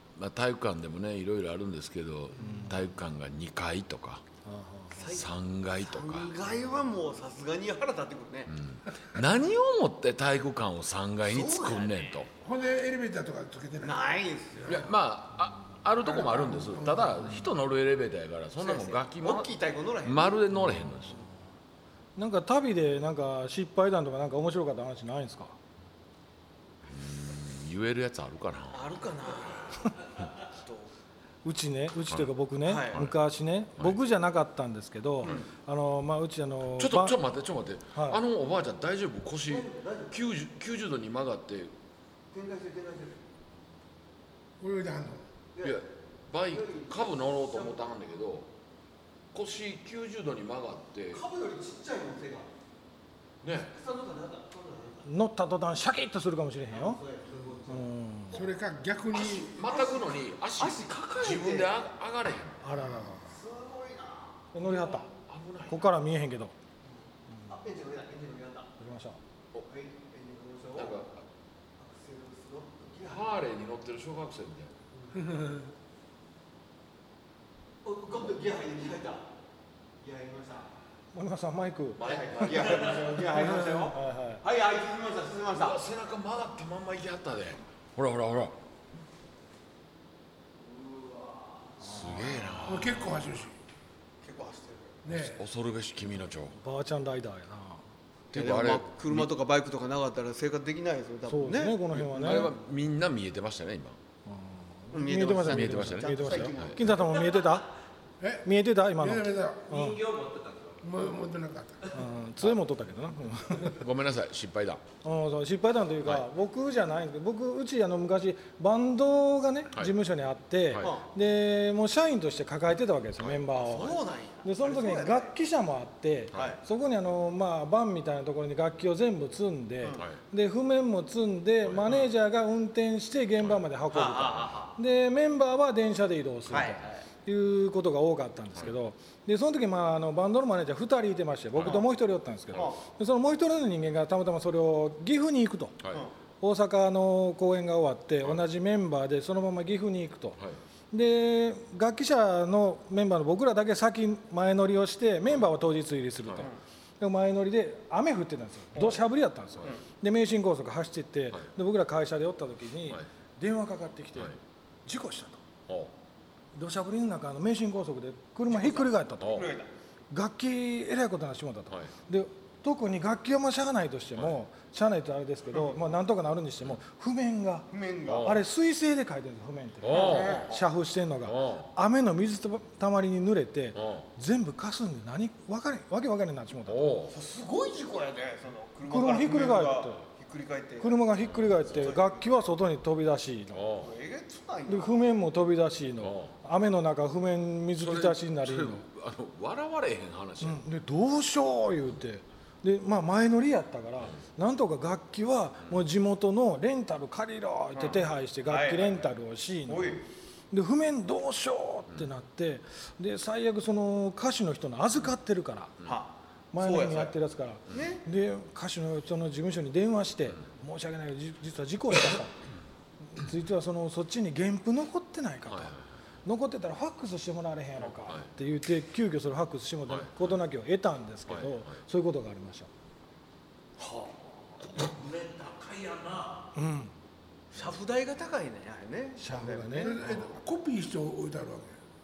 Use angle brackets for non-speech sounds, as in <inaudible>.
まあ体育館でもねいろいろあるんですけど、体育館が2階とか3階とか意外はもうさすがに腹立ってくるね。何をもって体育館を3階に作んねんと、ほんでエレベーターとかつけてないないですよ。いやまあああるとこもあるんですただ人乗るエレベーターやからそんなもんガキも大きい太鼓乗らへん。まるで乗れへんのですよなんか旅でなんか失敗談とかなんか面白かった話ないんですか言えるやつあるかなあるかなちょっうちねうちというか僕ね、はい昔ね、僕じゃなかったんですけど、あのまあうちあのちょっとばちょっと待ってちょっと待って、はいあのおばあちゃん大丈夫腰 90, 90度に曲がっていと展開してる展開してる泳いではんのやバイカブ乗ろうと思ったはんだけど腰90度に曲がって株よりちっちゃいもん手がね草の中にあった草の乗った途端シャキッとするかもしれへんよ、中にあったそうやうん、それか逆にまたぐのに足足抱えて自分であ上がれへんあらららすごいな乗りはったこ危ないこから見えへんけどあエンジンがエンジンがやったは乗りましたいエンジンの上昇なんかアクセルスロットギアハーレーに乗ってる小学生みたいなお今度ギア入ってギア入ったギア入りました森川さんマイク前ギア入りましたよギア入りましたよはいはいはいはい進みました進みまうしわた背中曲がったまんま行きはったでほらほらほらすげえなもう結構走るし結構走ってるねえ恐るべし君の蝶っばあちゃんライダーやていうかあれ、車とかバイクとかなかったら生活できないですよなそうですねこの辺はねあれはみんな見えてました <laughs> ね今うん見えてました見えてましたね見えてましたよ最近も金太さんも見えてたえ見えてた今いのやいやいや人形持ってたんですよもう持ってなかったうん杖も取ったけどなうんごめんなさい失敗だうん、そう失敗談というか、僕じゃないんですけど僕うちあの昔バンドがね、事務所にあって、はでもう社員として抱えてたわけですよ、メンバーを。そうなんやでその時に楽器車もあって、はいそこにあの、まあ、バンみたいなところに楽器を全部積んで、で譜面も積んで、マネージャーが運転して現場まで運ぶと、でメンバーは電車で移動すると。はいいうことが多かったんですけど、でその時、まあ、あのバンドのマネージャー2人いてまして僕ともう1人おったんですけど、はでそのもう1人の人間がたまたまそれを岐阜に行くとはい、大阪の公演が終わって同じメンバーでそのまま岐阜に行くと、で楽器社のメンバーの僕らだけ先前乗りをしてメンバーは当日入りすると、で前乗りで雨降ってたんですよ土砂降りだったんですよ、で名神高速走ってって、で僕ら会社でおった時にはい電話かかってきて、はい事故したとお土砂降りの中の名神高速で車ひっくり返ったとお震えた楽器えらいことになってしまったと、はいで特に楽器はまあしゃあないとしても、しゃあないってあれですけど、まあなんとかなるにしても譜面が譜面がおあれ水性で書いてるんです譜面っておお煮沸してんのがお雨の水たまりに濡れてお全部かすんで何わかれわけわかれんなっちまったおすごい事故やねその車ひっくり返ってひっくり返って車がひっくり返って楽器は外に飛び出しのおえげつないでな譜面も飛び出しの雨の中譜面水浸しになりそれあの笑われへん話、うんでどうしよう言うてで、まあ、前乗りやったからなんとか楽器はもう地元のレンタル借りろって手配して楽器レンタルをしのおいで譜面どうしようってなってで最悪その歌手の人の預かってるからは前の日にやっるてるやつからねで歌手の人の事務所に電話して申し訳ないけどじ実は事故をしたと実はそのそっちに原譜残ってないかと。残ってたらファックスしてもらわれへんやろかって言って急遽それファックスしてもらって事なきを得たんですけどはいはいそういうことがありました上高いやな車夫代が高いねあれねシャフがねそれえコピーして置いてあるわ